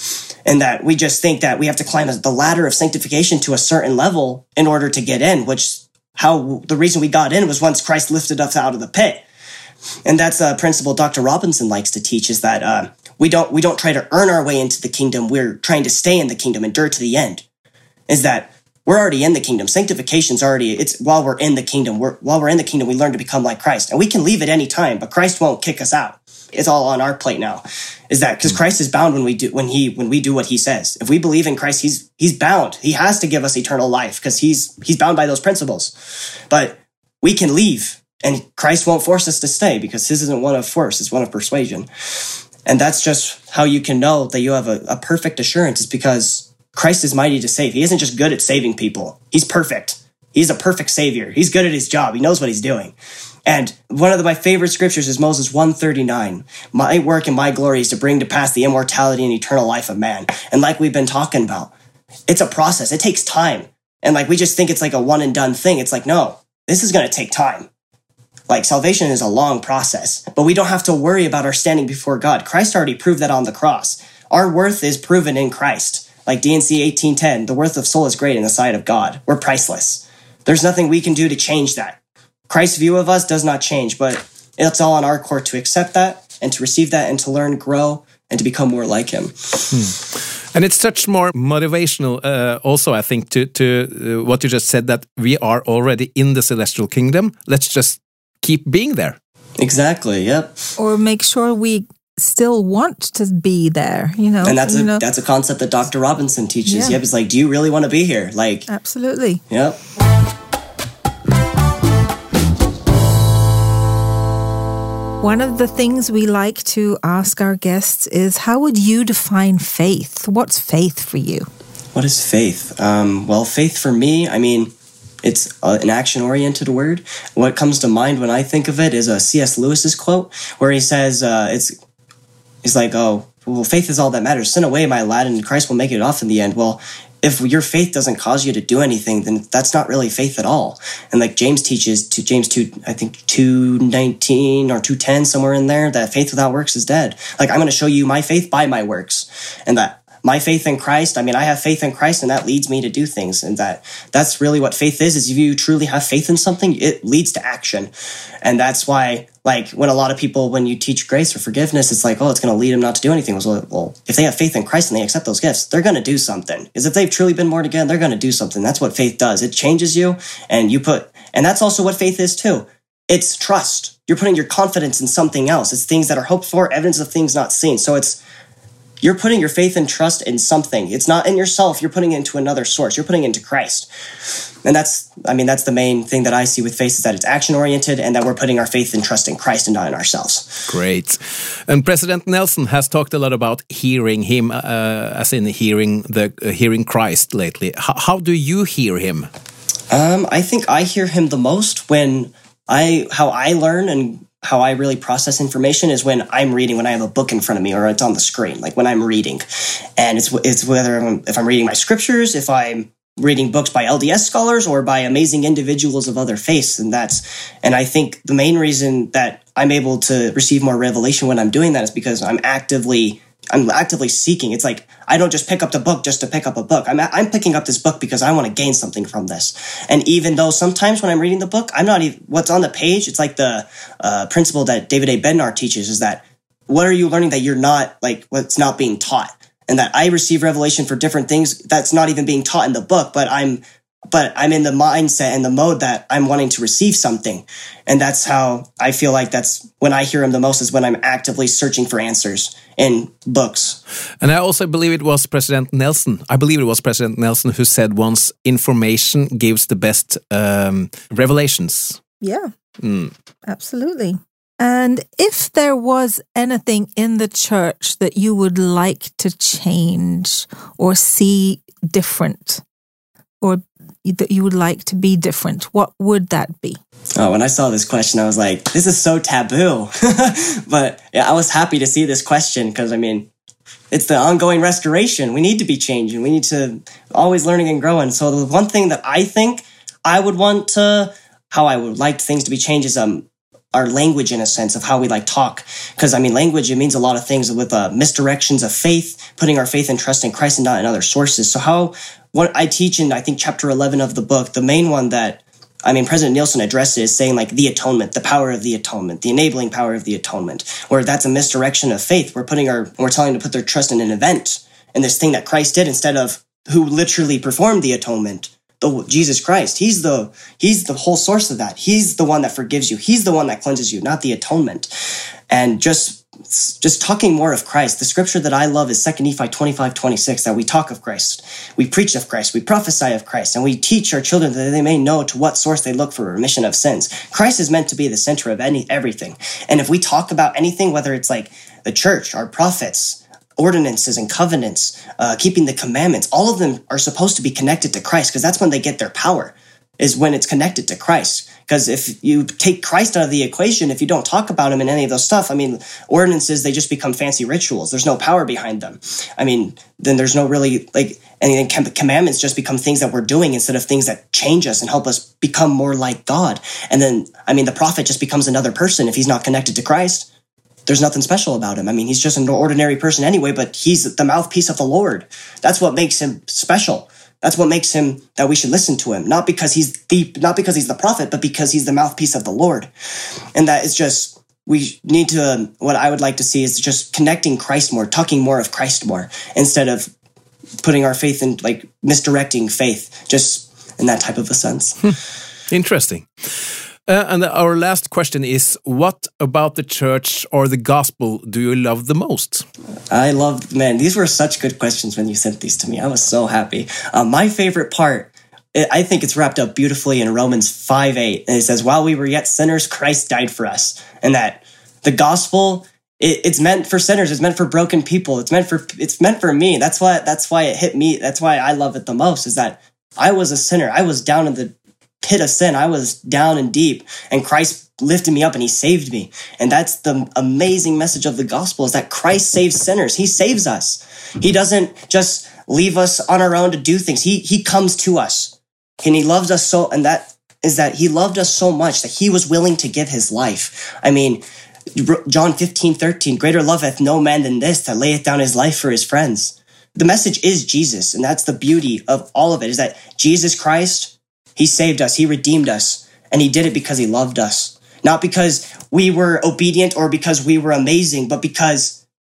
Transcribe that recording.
And that we just think that we have to climb the ladder of sanctification to a certain level in order to get in, which how the reason we got in was once Christ lifted us out of the pit. And that's a principle Dr. Robinson likes to teach is that uh, we don't we don't try to earn our way into the kingdom. We're trying to stay in the kingdom, endure to the end. Is that we're already in the kingdom. Sanctification's already it's while we're in the kingdom. We're while we're in the kingdom, we learn to become like Christ. And we can leave at any time, but Christ won't kick us out. It's all on our plate now. Is that because hmm. Christ is bound when we do when he when we do what he says. If we believe in Christ, he's he's bound. He has to give us eternal life because he's he's bound by those principles. But we can leave and Christ won't force us to stay because his isn't one of force, it's one of persuasion. And that's just how you can know that you have a, a perfect assurance is because Christ is mighty to save. He isn't just good at saving people. He's perfect. He's a perfect savior. He's good at his job. He knows what he's doing. And one of the, my favorite scriptures is Moses 139. My work and my glory is to bring to pass the immortality and eternal life of man. And like we've been talking about, it's a process. It takes time. And like we just think it's like a one and done thing. It's like, no, this is going to take time. Like salvation is a long process, but we don't have to worry about our standing before God. Christ already proved that on the cross. Our worth is proven in Christ. Like D&C 1810, the worth of soul is great in the sight of God. We're priceless. There's nothing we can do to change that. Christ's view of us does not change, but it's all on our court to accept that and to receive that and to learn, grow, and to become more like Him. Hmm. And it's such more motivational, uh, also, I think, to, to uh, what you just said that we are already in the celestial kingdom. Let's just keep being there. Exactly. Yep. Or make sure we still want to be there you know and that's a know? that's a concept that dr robinson teaches yeah. yep it's like do you really want to be here like absolutely yep One of the things we like to ask our guests is how would you define faith? What's faith for you? What is faith? Um, well, faith for me, I mean, it's an action oriented word. What comes to mind when I think of it is a C.S. Lewis's quote where he says, uh, it's, he's like, oh, well, faith is all that matters. Sin away, my lad, and Christ will make it off in the end. Well, if your faith doesn't cause you to do anything, then that's not really faith at all. And like James teaches to James 2, I think 219 or 210, somewhere in there, that faith without works is dead. Like I'm going to show you my faith by my works. And that my faith in Christ, I mean, I have faith in Christ and that leads me to do things. And that that's really what faith is, is if you truly have faith in something, it leads to action. And that's why, like, when a lot of people, when you teach grace or forgiveness, it's like, oh, it's going to lead them not to do anything. Well, well, if they have faith in Christ and they accept those gifts, they're going to do something. Because if they've truly been born again, they're going to do something. That's what faith does. It changes you and you put, and that's also what faith is too. It's trust. You're putting your confidence in something else. It's things that are hoped for, evidence of things not seen. So it's, you're putting your faith and trust in something. It's not in yourself. You're putting it into another source. You're putting it into Christ. And that's, I mean, that's the main thing that I see with faith is that it's action oriented and that we're putting our faith and trust in Christ and not in ourselves. Great. And President Nelson has talked a lot about hearing him, uh, as in hearing the uh, hearing Christ lately. H how do you hear him? Um, I think I hear him the most when I, how I learn and how I really process information is when I'm reading, when I have a book in front of me or it's on the screen, like when I'm reading. And it's, it's whether I'm, if I'm reading my scriptures, if I'm reading books by LDS scholars or by amazing individuals of other faiths. And that's, and I think the main reason that I'm able to receive more revelation when I'm doing that is because I'm actively I'm actively seeking. It's like I don't just pick up the book just to pick up a book. I'm I'm picking up this book because I want to gain something from this. And even though sometimes when I'm reading the book, I'm not even what's on the page. It's like the uh, principle that David A. Bednar teaches is that what are you learning that you're not like what's not being taught, and that I receive revelation for different things that's not even being taught in the book, but I'm but I'm in the mindset and the mode that I'm wanting to receive something. And that's how I feel like that's when I hear him the most is when I'm actively searching for answers in books. And I also believe it was President Nelson. I believe it was President Nelson who said once information gives the best um, revelations. Yeah, mm. absolutely. And if there was anything in the church that you would like to change or see different, or that you would like to be different, what would that be? Oh, when I saw this question, I was like, this is so taboo. but yeah, I was happy to see this question because I mean, it's the ongoing restoration. We need to be changing. We need to always learning and growing. So the one thing that I think I would want to, how I would like things to be changed is um our language in a sense of how we like talk. Because I mean, language it means a lot of things with uh, misdirections of faith, putting our faith and trust in Christ and not in other sources. So how what I teach in I think chapter eleven of the book, the main one that I mean, President Nelson addresses saying like the atonement, the power of the atonement, the enabling power of the atonement, where that's a misdirection of faith. We're putting our, we're telling them to put their trust in an event and this thing that Christ did instead of who literally performed the atonement, the Jesus Christ. He's the, he's the whole source of that. He's the one that forgives you. He's the one that cleanses you, not the atonement. And just just talking more of Christ. The scripture that I love is 2 Nephi 25, 26, that we talk of Christ. We preach of Christ. We prophesy of Christ. And we teach our children that they may know to what source they look for remission of sins. Christ is meant to be the center of any everything. And if we talk about anything, whether it's like the church, our prophets, ordinances and covenants, uh, keeping the commandments, all of them are supposed to be connected to Christ because that's when they get their power, is when it's connected to Christ. Because if you take Christ out of the equation, if you don't talk about him in any of those stuff, I mean, ordinances, they just become fancy rituals. There's no power behind them. I mean, then there's no really like anything. Commandments just become things that we're doing instead of things that change us and help us become more like God. And then, I mean, the prophet just becomes another person if he's not connected to Christ there's nothing special about him. I mean, he's just an ordinary person anyway, but he's the mouthpiece of the Lord. That's what makes him special. That's what makes him that we should listen to him, not because he's the not because he's the prophet, but because he's the mouthpiece of the Lord. And that is just we need to what I would like to see is just connecting Christ more, talking more of Christ more instead of putting our faith in like misdirecting faith just in that type of a sense. Hmm. Interesting. Uh, and our last question is What about the church or the gospel do you love the most? I love, man, these were such good questions when you sent these to me. I was so happy. Uh, my favorite part, I think it's wrapped up beautifully in Romans 5 8. And it says, While we were yet sinners, Christ died for us. And that the gospel it, it's meant for sinners. It's meant for broken people. It's meant for it's meant for me. That's why that's why it hit me. That's why I love it the most. Is that I was a sinner. I was down in the pit of sin. I was down and deep, and Christ lifted me up and he saved me. And that's the amazing message of the gospel is that Christ saves sinners. He saves us. He doesn't just leave us on our own to do things. He he comes to us. And he loves us so and that is that he loved us so much that he was willing to give his life. I mean, John 15, 13, greater love hath no man than this that layeth down his life for his friends. The message is Jesus, and that's the beauty of all of it, is that Jesus Christ he saved us, He redeemed us, and He did it because He loved us. Not because we were obedient or because we were amazing, but because